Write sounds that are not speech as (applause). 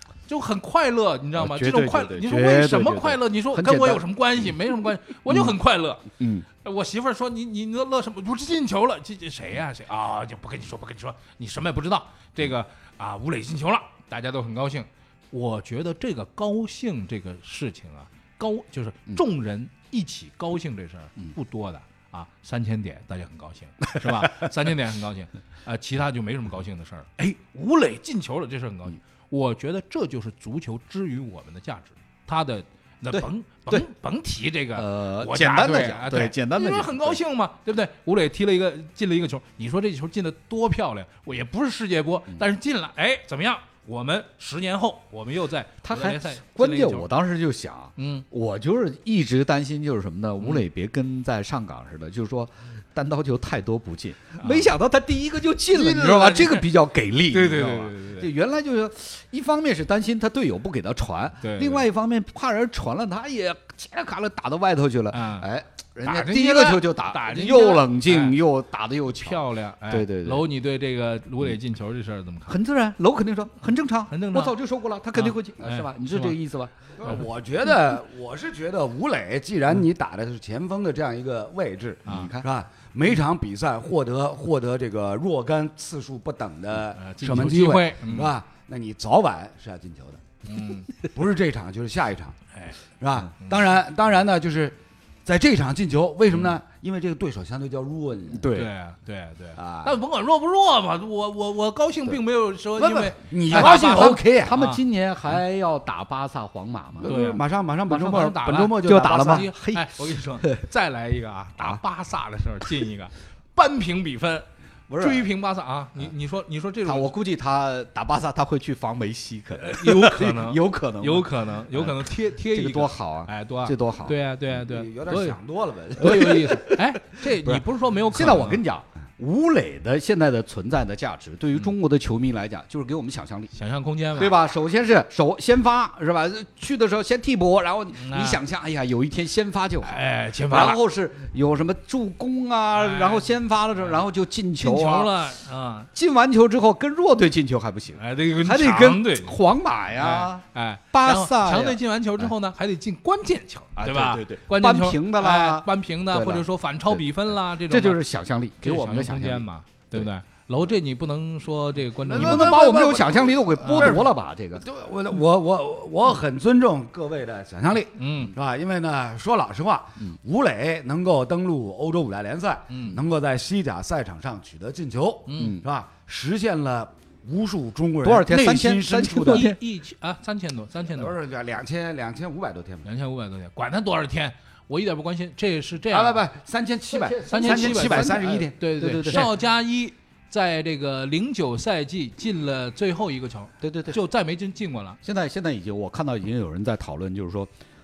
就很快乐，你知道吗？啊这绝对种快，绝对你说绝对为什么快乐？你说很跟我简单有什么关系？没什么关系，我就很快乐。嗯，我媳妇儿说你你乐乐什么？不是进球了，这这谁呀、谁啊？就不跟你说，不跟你说，你什么也不知道。这个啊，吴磊进球了，大家都很高兴。我觉得这个高兴这个事情啊，高就是众人一起高兴这事儿不多的。啊，三千点大家很高兴，是呃吧？三千点很高兴，啊、其他就没什么高兴的事儿了。哎，吴磊进球了，这事儿很高兴。我觉得这就是足球之于我们的价值，它的那对甭对甭甭提这个呃国简家单队的啊讲，对，简单的因为讲，很高兴嘛，对不对？吴磊踢了一个进了一个球，你说这球进的多漂亮，我也不是世界嗯波，但是进了，哎，怎么样？我们十年后，我们又在他国家还联赛 (laughs) 关进了一键，球我当时就想，嗯，我就是一直担心就是什么呢？吴磊别跟在上港似的，就是说单刀球太多不进，没想到他第一个就进了，啊进你 (laughs) 知道吧？了这个比较给力， (laughs) 对对你知道对吧对对对就原来就是一方面是担心他队友不给他传，对对另外一方面怕人传了他也切了卡了打到外头去了，啊哎，人打家进第一去个了球就打进去又了冷静哎又打的又巧，漂亮，哎、对对对嗯楼，你对这个吴磊进球这事儿怎么看？很自然，楼肯定说很正常，很正常我早就说过了，他肯定会进，啊哎是吧？你是是吧这个意思吧？我觉得我是觉得吴磊，既然你打的是前锋的这样一个位置，啊你看是吧？每场比赛获得获得这个若干次数不等的呃进射门球机机会嗯是吧？那你早晚是要进球的，嗯， (laughs) 不是这场就是下一场，哎，是吧？当然，当然呢，就是在这场进球，为什么呢？因为这个对手相对较弱，你对对啊对啊对啊但甭管弱不弱吧，我我我高兴，并没有说不因为你 (laughs) 哎高兴打他们 OK 啊呃他们啊今年还要打巴萨、皇马吗？对啊马上马上本周马末上打了本周末就打打了巴萨吗嘿哎，我跟你说，再来一个啊，打巴萨的时候进一个，扳平比分， (laughs) 不是嗯追平巴萨啊！你你说你说这他，种，我估计他打巴萨他会去防梅西，可能 (laughs) 有可能， (laughs) 有可能，有可能，有可能贴贴嗯这一个多好啊！哎，多这多好对啊，对啊，对啊，有点想多了呗。多有，多有 (laughs) (laughs) 意思！哎，这不是你不是说没有可现能在啊？我跟你讲，吴磊的现在的存在的价值，对于中国的球迷来讲，就是给我们想象力。想象空间嘛，对？吧？首先是首先发是吧？去的时候先替补，然后你嗯啊你想象，哎呀，有一天先发就好。哎，前发然了后是有什么助攻啊，哎然后先发了之后，然后就进进球球啊。了啊！进完球之后跟弱队进球还不行，哎，这个还得强跟队皇马呀，哎，哎巴萨然后呀哎强队进完球之后呢，还得进关键球，啊吧？对对对关键球扳平的啦哎扳平对的，了或者说反超比分啦，这种的这就是想象力，给我们的想想空象间力。嘛，对不对？楼这你不能说这个观众，你你不不能能把我们这种想象力都给剥哎夺了吧？这个对，我我我我很尊重各位的想象力，嗯是吧？因为呢，说老实话，嗯吴磊能够登陆欧洲五大联赛，嗯能够在西甲赛场上取得进球，嗯，是吧？实现了无数中国人多少天嗯内三千心深处多的三千天一一千啊三千多，三千多不，是两两千两千五百多天吧？两千五百多天，管他多少天，我一点不关心。这是这样，啊不不，三千七百三千七七百哎百三十一天，对对对对对邵佳一在这个零九赛季进了最后一个球，对对对，就再没进进过了。现在现在已经我看到已经有人在讨论，就是说